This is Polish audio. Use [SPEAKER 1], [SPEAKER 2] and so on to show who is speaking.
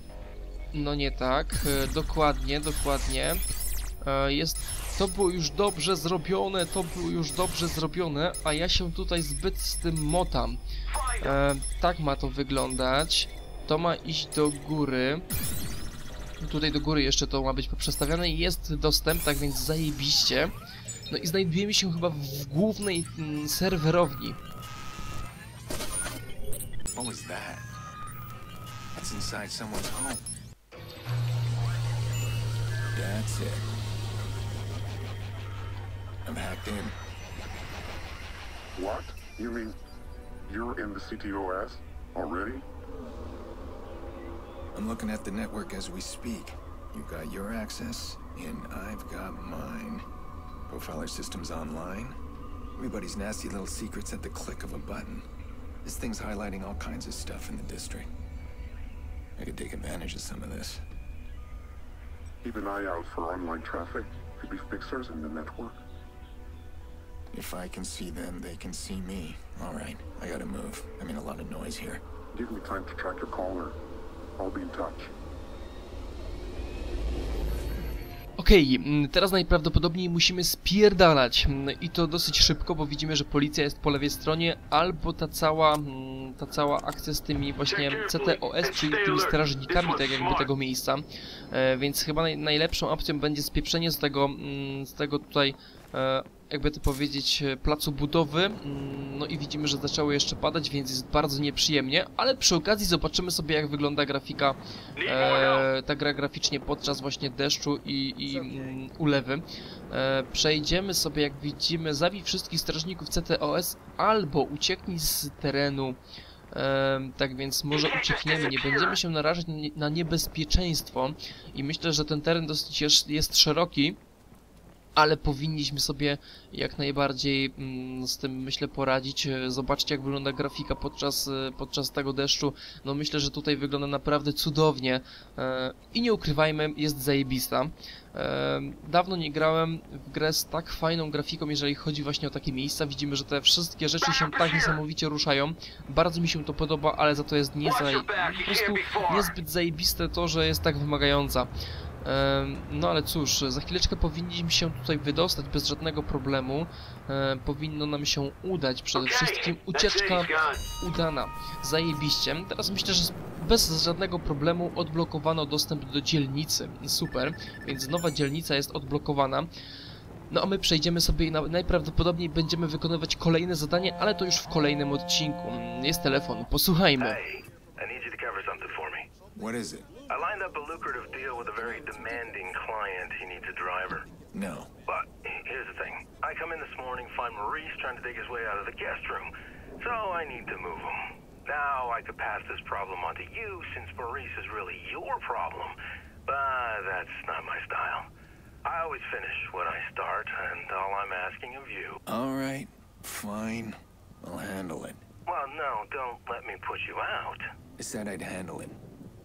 [SPEAKER 1] no nie tak, e, dokładnie, dokładnie. E, jest, to było już dobrze zrobione, to było już dobrze zrobione, a ja się tutaj zbyt z tym motam. E, tak ma to wyglądać. To ma iść do góry. Tutaj do góry jeszcze to ma być poprzestawiane i jest dostęp, tak więc zajebiście. No i znajdujemy się chyba w głównej mm, serwerowni.
[SPEAKER 2] What was that? That's inside someone's home. That's it. I'm hacked in.
[SPEAKER 3] What? You mean you're in the CTOS already?
[SPEAKER 2] I'm looking at the network as we speak. You've got your access, and I've got mine. Profiler system's online. Everybody's nasty little secrets at the click of a button. This thing's highlighting all kinds of stuff in the district. I could take advantage of some of this.
[SPEAKER 3] Keep an eye out for online traffic. Could be fixers in the network.
[SPEAKER 2] If I can see them, they can see me. All right, I gotta move. I mean, a lot of noise here.
[SPEAKER 3] Give me time to track your caller. I'll be in touch.
[SPEAKER 1] Okej, mm, teraz najprawdopodobniej musimy spierdalać mm, i to dosyć szybko, bo widzimy, że policja jest po lewej stronie, albo ta cała, mm, ta cała akcja z tymi właśnie CTOS, czyli tymi strażnikami tak jakby tego miejsca, e, więc chyba naj, najlepszą opcją będzie spieprzenie z tego, z tego tutaj, e, jakby to powiedzieć, e, placu budowy, Mm, no i widzimy, że zaczęło jeszcze padać, więc jest bardzo nieprzyjemnie, ale przy okazji zobaczymy sobie jak wygląda grafika e, ta gra graficznie podczas właśnie deszczu i, i mm, ulewy. E, przejdziemy sobie, jak widzimy, zabij wszystkich strażników CTOS albo ucieknij z terenu. E, tak więc może uciekniemy, nie będziemy się narażać na nie- na niebezpieczeństwo i myślę, że ten teren dosyć jest, jest szeroki ale powinniśmy sobie jak najbardziej mm, z tym myślę poradzić. E, Zobaczcie jak wygląda grafika podczas, e, podczas tego deszczu. No myślę, że tutaj wygląda naprawdę cudownie e, i nie ukrywajmy, jest zajebista. Dawno nie grałem w grę z tak fajną grafiką, jeżeli chodzi właśnie o takie miejsca. Widzimy, że te wszystkie rzeczy się tak niesamowicie ruszają. Bardzo mi się to podoba, ale za to jest po prostu niezbyt zajebiste to, że jest tak wymagająca. No ale cóż, za chwileczkę powinniśmy się tutaj wydostać bez żadnego problemu. Powinno nam się udać przede wszystkim. Ucieczka udana. Zajebiście. Teraz myślę, że bez żadnego problemu odblokowano dostęp do dzielnicy. Super, więc nowa dzielnica jest odblokowana. No a my przejdziemy sobie i na, najprawdopodobniej będziemy wykonywać kolejne zadanie, ale to już w kolejnym odcinku. Jest telefon, posłuchajmy.
[SPEAKER 4] Hey, I need you to cover something for me.
[SPEAKER 2] What is it?
[SPEAKER 4] I lined up a lucrative deal with a very demanding client. He needs a driver.
[SPEAKER 2] No.
[SPEAKER 4] But here's the thing. I come in this morning, find Maurice trying to dig his way out of the guest room. So I need to move him. Now I could pass this problem on to you since Maurice is really your problem. But that's not my style. I always finish what I start, and all I'm asking of you.
[SPEAKER 2] All right, fine. I'll handle it.
[SPEAKER 4] Well, no, don't let me put you out.
[SPEAKER 2] I said I'd handle it.